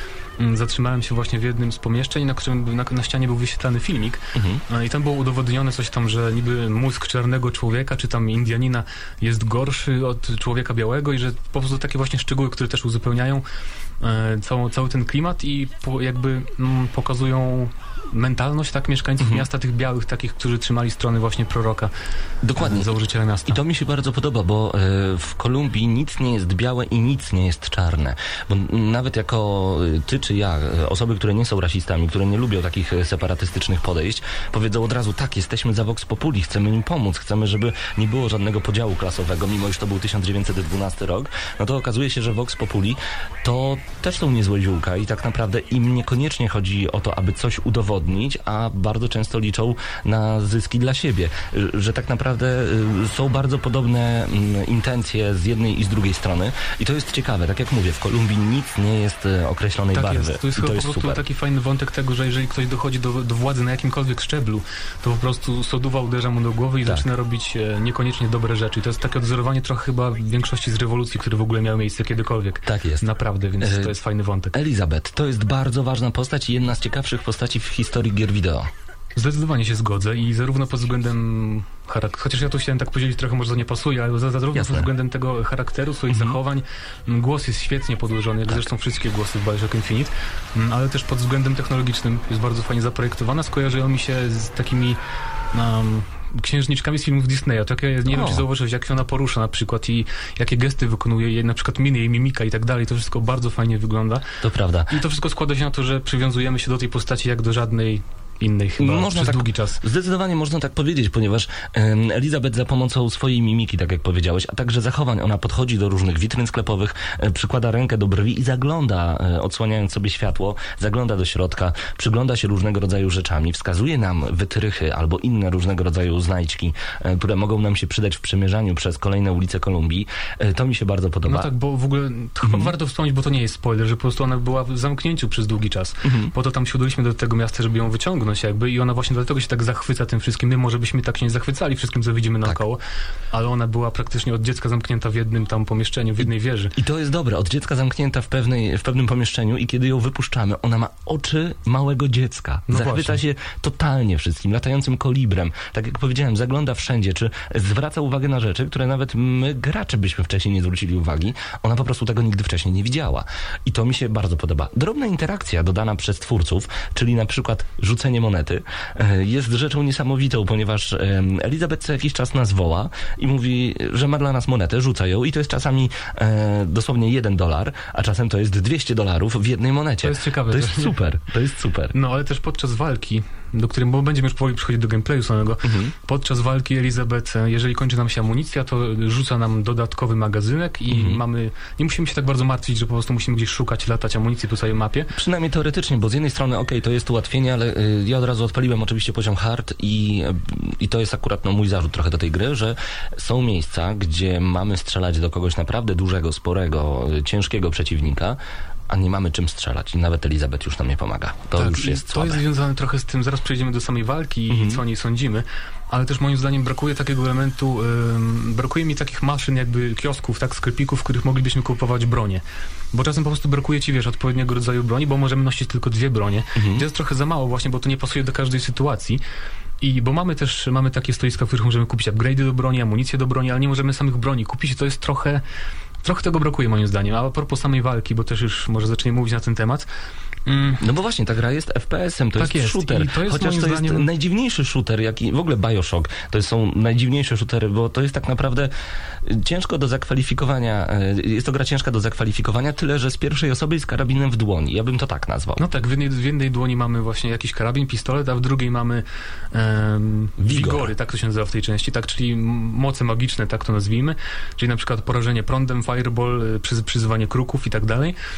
zatrzymałem się właśnie w jednym z pomieszczeń, na którym na, na ścianie był wyświetlany filmik Mhm. i tam było udowodnione coś tam, że niby mózg czarnego człowieka, czy tam Indianina jest gorszy od człowieka białego i że po prostu takie właśnie szczegóły, które też uzupełniają e, całą, cały ten klimat i po, jakby mm, pokazują mentalność tak mieszkańców Mhm. miasta, tych białych, takich, którzy trzymali strony właśnie proroka, Dokładnie. założyciela miasta. I to mi się bardzo podoba, bo e, w Kolumbii nic nie jest białe i nic nie jest czarne. Bo nawet jako e, ty czy ja, e, osoby, które nie są rasistami, które nie lubią takich separatystycznych podejść, powiedzą od razu, tak, jesteśmy za Vox Populi, chcemy im pomóc, chcemy, żeby nie było żadnego podziału klasowego, mimo iż to był 1912 rok, no to okazuje się, że Vox Populi to też są niezłe ziółka i tak naprawdę im niekoniecznie chodzi o to, aby coś udowodnić, a bardzo często liczą na zyski dla siebie. Że tak naprawdę y, są bardzo podobne mm, intencje z jednej i z drugiej strony i to jest ciekawe. Tak jak mówię, w Kolumbii nic nie jest y, określonej Tak barwy. jest. To jest I chyba to po jest prostu super. taki fajny wątek tego, że jeżeli ktoś dochodzi do, do władzy na jakimkolwiek szczeblu, to po prostu soduwa uderza mu do głowy i Tak. zaczyna robić e, niekoniecznie dobre rzeczy. I to jest takie odzorowanie trochę chyba większości z rewolucji, które w ogóle miały miejsce kiedykolwiek. Tak jest. Naprawdę, więc E, to jest fajny wątek. Elizabeth to jest bardzo ważna postać i jedna z ciekawszych postaci w historii gier wideo. Zdecydowanie się zgodzę i zarówno pod względem charakteru, chociaż ja tu chciałem tak podzielić, trochę może to nie pasuje, ale za, zarówno Jasne. pod względem tego charakteru, swoich Mhm. zachowań, głos jest świetnie podłożony, jak Tak. zresztą wszystkie głosy w Bioshock Infinite, ale też pod względem technologicznym jest bardzo fajnie zaprojektowana, skojarzyło mi się z takimi um, księżniczkami z filmów Disneya. Tak, ja nie wiem, O. czy zauważyłeś, jak się ona porusza na przykład i jakie gesty wykonuje, jej, na przykład miny, jej mimika i tak dalej, to wszystko bardzo fajnie wygląda. To prawda. I to wszystko składa się na to, że przywiązujemy się do tej postaci jak do żadnej innej chyba Można przez tak- długi czas. Zdecydowanie można tak powiedzieć, ponieważ em, Elizabeth za pomocą swojej mimiki, tak jak powiedziałeś, a także zachowań, ona podchodzi do różnych witryn sklepowych, e, przykłada rękę do brwi i zagląda, e, odsłaniając sobie światło, zagląda do środka, przygląda się różnego rodzaju rzeczami, wskazuje nam wytrychy albo inne różnego rodzaju znajdźki, e, które mogą nam się przydać w przemierzaniu przez kolejne ulice Kolumbii. E, To mi się bardzo podoba. No tak, bo w ogóle chyba warto wspomnieć, bo to nie jest spoiler, że po prostu ona była w zamknięciu przez długi czas. Po to tam się udaliśmy do tego miasta, żeby ją wyciągnąć jakby i ona właśnie dlatego się tak zachwyca tym wszystkim. My może byśmy tak się nie zachwycali wszystkim, co widzimy naokoło, ale ona była praktycznie od dziecka zamknięta w jednym tam pomieszczeniu, w jednej wieży. I to jest dobre. Od dziecka zamknięta w, pewnej, w pewnym pomieszczeniu i kiedy ją wypuszczamy, ona ma oczy małego dziecka. No Zachwyca właśnie. się totalnie wszystkim, latającym kolibrem. Tak jak powiedziałem, zagląda wszędzie, czy zwraca uwagę na rzeczy, które nawet my, gracze, byśmy wcześniej nie zwrócili uwagi. Ona po prostu tego nigdy wcześniej nie widziała. I to mi się bardzo podoba. Drobna interakcja dodana przez twórców, czyli na przykład rzucenie monety, e, jest rzeczą niesamowitą, ponieważ em, Elizabeth co jakiś czas nas woła i mówi, że ma dla nas monetę, rzuca ją i to jest czasami e, dosłownie jeden dolar, a czasem to jest 200 dolarów w jednej monecie. To jest ciekawe, To jest super, to jest super. No ale też podczas walki, do której, bo będziemy już powoli przychodzić do gameplayu samego, Mhm. podczas walki Elizabeth, e, jeżeli kończy nam się amunicja, to rzuca nam dodatkowy magazynek i Mhm. mamy, nie musimy się tak bardzo martwić, że po prostu musimy gdzieś szukać, latać amunicji po całej mapie. Przynajmniej teoretycznie, bo z jednej strony, okej, to jest ułatwienie, ale y, ja od razu odpaliłem oczywiście poziom hard i, y, i to jest akurat no, mój zarzut trochę do tej gry, że są miejsca, gdzie mamy strzelać do kogoś naprawdę dużego, sporego, y, ciężkiego przeciwnika, a nie mamy czym strzelać i nawet Elizabeth już nam nie pomaga. To już Tak, i jest to słabe. jest związane trochę z tym, zaraz przejdziemy do samej walki Mhm. i co o niej sądzimy, ale też moim zdaniem brakuje takiego elementu, ym, brakuje mi takich maszyn, jakby kiosków, tak, sklepików, w których moglibyśmy kupować bronię. Bo czasem po prostu brakuje ci, wiesz, odpowiedniego rodzaju broni, bo możemy nosić tylko dwie bronie. Mhm. To jest trochę za mało właśnie, bo to nie pasuje do każdej sytuacji. I bo mamy też, mamy takie stoiska, w których możemy kupić upgrade'y do broni, amunicję do broni, ale nie możemy samych broni kupić i to jest trochę, trochę tego brakuje moim zdaniem. A propos samej walki, bo też już może zaczniemy mówić na ten temat, Mm, No bo właśnie, ta gra jest FPS-em, to Tak jest jest. shooter. To jest Chociaż to jest zdaniem- najdziwniejszy shooter, jaki w ogóle Bioshock. To są najdziwniejsze shootery, bo to jest tak naprawdę ciężko do zakwalifikowania. e, Jest to gra ciężka do zakwalifikowania, tyle że z pierwszej osoby i z karabinem w dłoni. Ja bym to tak nazwał. No tak, w jednej, w jednej dłoni mamy właśnie jakiś karabin, pistolet, a w drugiej mamy Wigor. wigory, tak to się nazywa w tej części, tak, czyli moce magiczne, tak to nazwijmy, czyli na przykład porażenie prądem, fireball, y, przyz, przyzywanie kruków i tak dalej.